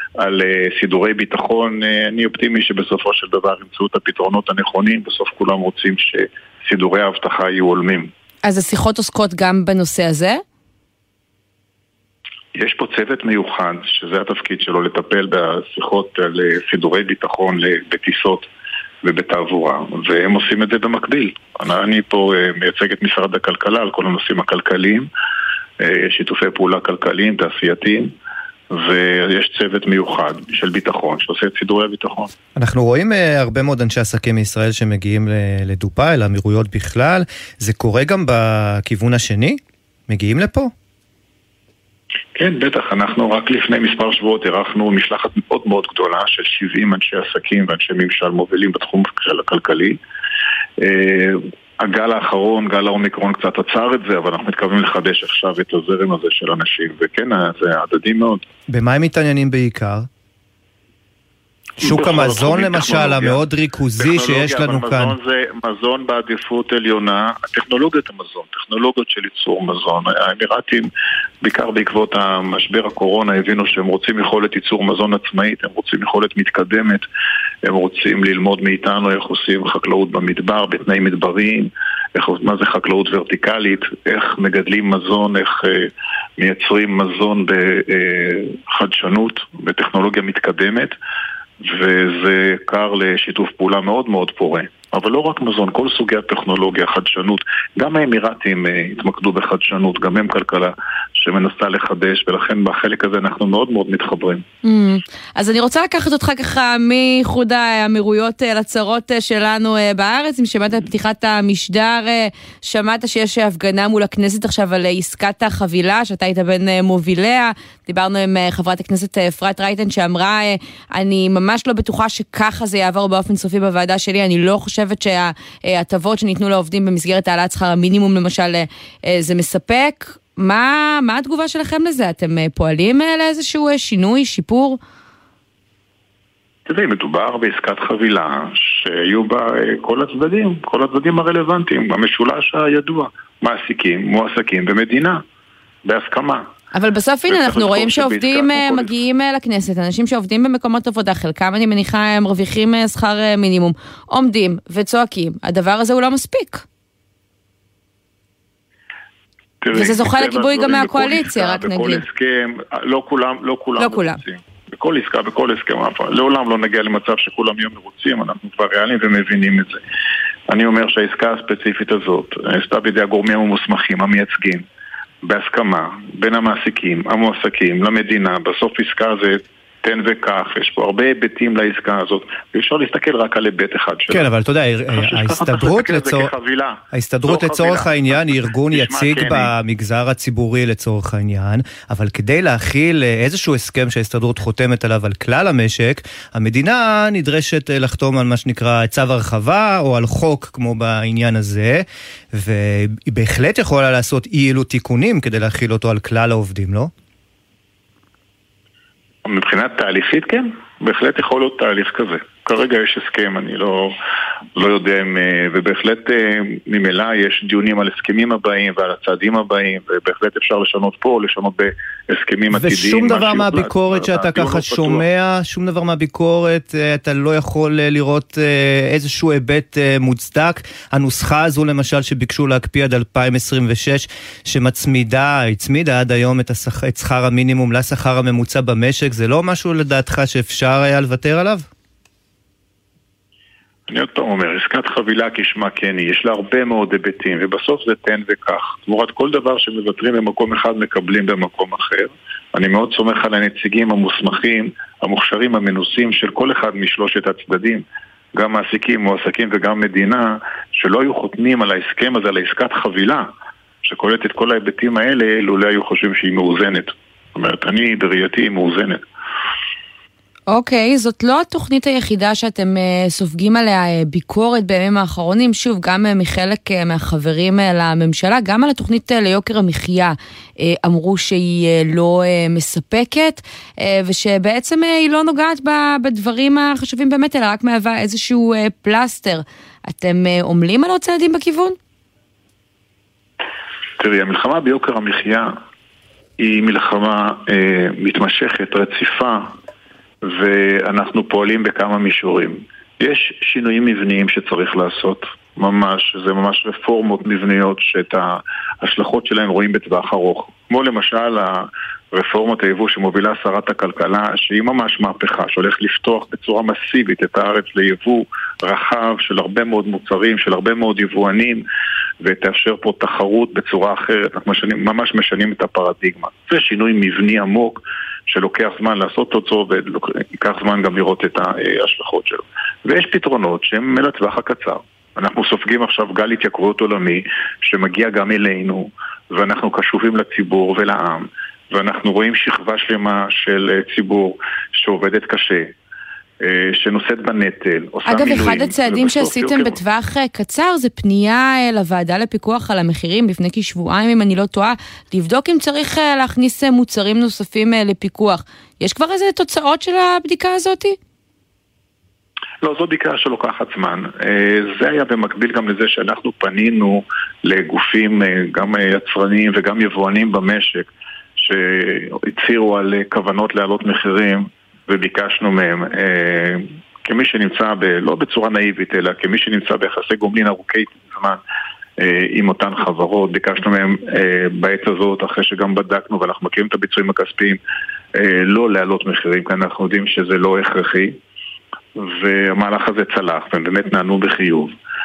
על אה, סידורי ביטחון. אה, אני אופטימי שבסופו של דבר ימצאו את הפתרונות הנכונים. בסוף כולם רוצים שסידורי האבטחה יהיו הולמים. אז השיחות עוסקות גם בנושא הזה? יש פה צוות מיוחד, שזה התפקיד שלו, לטפל בשיחות על אה, סידורי ביטחון בטיסות ובתעבורה, והם עושים את זה במקביל. אני פה אה, מייצג את משרד הכלכלה על כל הנושאים הכלכליים, אה, שיתופי פעולה כלכליים, תעשייתיים. ויש צוות מיוחד של ביטחון שעושה את סידורי הביטחון. אנחנו רואים הרבה מאוד אנשי עסקים מישראל שמגיעים לדובאי, לאמירויות בכלל. זה קורה גם בכיוון השני? מגיעים לפה? כן, בטח. אנחנו רק לפני מספר שבועות אירחנו משלחת מאוד מאוד גדולה של 70 אנשי עסקים ואנשי ממשל מובילים בתחום של הכלכלי. אה, הגל האחרון, גל האומיקרון קצת עצר את זה, אבל אנחנו מתכוונים לחדש עכשיו את הזרם הזה של אנשים, וכן, זה הדדי מאוד. במה הם מתעניינים בעיקר? שוק המזון למשל, המאוד ריכוזי שיש לנו כאן. זה מזון בעדיפות עליונה, טכנולוגיות המזון, טכנולוגיות של ייצור מזון. האמירתים, בעיקר בעקבות המשבר הקורונה, הבינו שהם רוצים יכולת ייצור מזון עצמאית, הם רוצים יכולת מתקדמת, הם רוצים ללמוד מאיתנו איך עושים חקלאות במדבר, בתנאים מדבריים, איך, מה זה חקלאות ורטיקלית, איך מגדלים מזון, איך אה, מייצרים מזון בחדשנות, בטכנולוגיה מתקדמת. וזה קר לשיתוף פעולה מאוד מאוד פורה. אבל לא רק מזון, כל סוגי הטכנולוגיה, חדשנות. גם האמירתים uh, התמקדו בחדשנות, גם הם כלכלה שמנסה לחדש, ולכן בחלק הזה אנחנו מאוד מאוד מתחברים. Mm. אז אני רוצה לקחת אותך ככה מאיחוד האמירויות uh, לצרות uh, שלנו בארץ. אם שמעת את פתיחת המשדר, שמעת שיש הפגנה מול הכנסת עכשיו על עסקת החבילה, שאתה היית בין מוביליה. דיברנו עם חברת הכנסת אפרת רייטן שאמרה, אני ממש לא בטוחה שככה זה יעבור באופן סופי בוועדה שלי, אני לא חושבת... חושבת שההטבות שניתנו לעובדים במסגרת העלאת שכר המינימום למשל, אה, אה, זה מספק? מה, מה התגובה שלכם לזה? אתם אה, פועלים לאיזשהו שינוי, שיפור? תראי, מדובר בעסקת חבילה שיהיו בה כל הצדדים, כל הצדדים הרלוונטיים, המשולש הידוע, מעסיקים, מועסקים ומדינה, בהסכמה. אבל בסוף הנה אנחנו רואים שעובדים אה, מגיעים אה, לכנסת, אנשים שעובדים במקומות עבודה, חלקם אני מניחה הם מרוויחים אה, שכר מינימום, עומדים וצועקים, הדבר הזה הוא לא מספיק. וזה זוכה לגיבוי גם מהקואליציה, רק נגיד. בכל הסכם, לא כולם, לא כולם לא כולם. בכל עסקה, בכל הסכם, לעולם לא נגיע למצב שכולם יהיו מרוצים, אנחנו כבר ריאליים ומבינים את זה. אני אומר שהעסקה הספציפית הזאת נעשתה בידי הגורמים המוסמכים, המייצגים. בהסכמה בין המעסיקים, המועסקים, למדינה, בסוף עסקה זה תן וקח, יש פה הרבה היבטים לעסקה הזאת, ואי אפשר להסתכל רק על היבט אחד שלה. כן, אבל אתה יודע, ההסתדרות לצורך... ההסתדרות לצורך העניין היא ארגון יציג במגזר הציבורי לצורך העניין, אבל כדי להכיל אה, איזשהו הסכם שההסתדרות חותמת עליו על כלל המשק, המדינה נדרשת אה, לחתום על מה שנקרא צו הרחבה, או על חוק כמו בעניין הזה, והיא בהחלט יכולה לעשות אי אלו תיקונים כדי להכיל אותו על כלל העובדים, לא? מבחינת תהליכית כן, בהחלט יכול להיות תהליך כזה. כרגע יש הסכם, אני לא, לא יודע אם... אה, ובהחלט אה, ממילא יש דיונים על הסכמים הבאים ועל הצעדים הבאים, ובהחלט אפשר לשנות פה, לשנות בהסכמים עתידיים. ושום דבר מהביקורת שאתה ככה שומע, שום דבר מהביקורת, אה, אתה לא יכול לראות איזשהו היבט מוצדק. הנוסחה הזו למשל שביקשו להקפיא עד 2026, שמצמידה, הצמידה עד היום את, השכ... את שכר המינימום לשכר הממוצע במשק, זה לא משהו לדעתך שאפשר היה לוותר עליו? אני עוד פעם אומר, עסקת חבילה כשמה כן היא, יש לה הרבה מאוד היבטים, ובסוף זה תן וקח. תמורת כל דבר שמוותרים במקום אחד מקבלים במקום אחר. אני מאוד סומך על הנציגים המוסמכים, המוכשרים, המנוסים של כל אחד משלושת הצדדים, גם מעסיקים, מועסקים וגם מדינה, שלא היו חותמים על ההסכם הזה, על העסקת חבילה, שכוללת את כל ההיבטים האלה, לולא היו חושבים שהיא מאוזנת. זאת אומרת, אני בראייתי היא מאוזנת. אוקיי, זאת לא התוכנית היחידה שאתם uh, סופגים עליה uh, ביקורת בימים האחרונים, שוב, גם uh, מחלק מהחברים לממשלה, גם על התוכנית ליוקר המחיה אמרו שהיא לא מספקת, ושבעצם היא לא נוגעת בדברים החשובים באמת, אלא רק מהווה איזשהו פלסטר. אתם עמלים על עוד צעדים בכיוון? תראי, המלחמה ביוקר המחיה היא מלחמה אה, מתמשכת, רציפה, ואנחנו פועלים בכמה מישורים. יש שינויים מבניים שצריך לעשות, ממש, זה ממש רפורמות מבניות שאת ההשלכות שלהם רואים בטווח ארוך. כמו למשל רפורמת היבוא שמובילה שרת הכלכלה, שהיא ממש מהפכה, שהולך לפתוח בצורה מסיבית את הארץ ליבוא רחב של הרבה מאוד מוצרים, של הרבה מאוד יבואנים, ותאפשר פה תחרות בצורה אחרת. אנחנו משנים, ממש משנים את הפרדיגמה. זה שינוי מבני עמוק שלוקח זמן לעשות אותו וייקח זמן גם לראות את ההשלכות שלו. ויש פתרונות שהם לטווח הקצר. אנחנו סופגים עכשיו גל התייקרויות עולמי שמגיע גם אלינו ואנחנו קשובים לציבור ולעם ואנחנו רואים שכבה שלמה של ציבור שעובדת קשה, שנושאת בנטל, עושה אגב, מילואים. אגב, אחד הצעדים שעשיתם יוקר... בטווח אה, קצר זה פנייה לוועדה לפיקוח על המחירים לפני כשבועיים, אם אני לא טועה, לבדוק אם צריך להכניס מוצרים נוספים לפיקוח. יש כבר איזה תוצאות של הבדיקה הזאתי? לא, זו בדיקה שלוקחת זמן. זה היה במקביל גם לזה שאנחנו פנינו לגופים, גם יצרניים וגם יבואנים במשק, שהצהירו על כוונות להעלות מחירים וביקשנו מהם אה, כמי שנמצא, ב, לא בצורה נאיבית, אלא כמי שנמצא ביחסי גומלין ארוכי זמן אה, עם אותן חברות, ביקשנו מהם אה, בעת הזאת, אחרי שגם בדקנו ואנחנו מכירים את הביצועים הכספיים, לא להעלות מחירים, כי אנחנו יודעים שזה לא הכרחי והמהלך הזה צלח, והם באמת נענו בחיוב.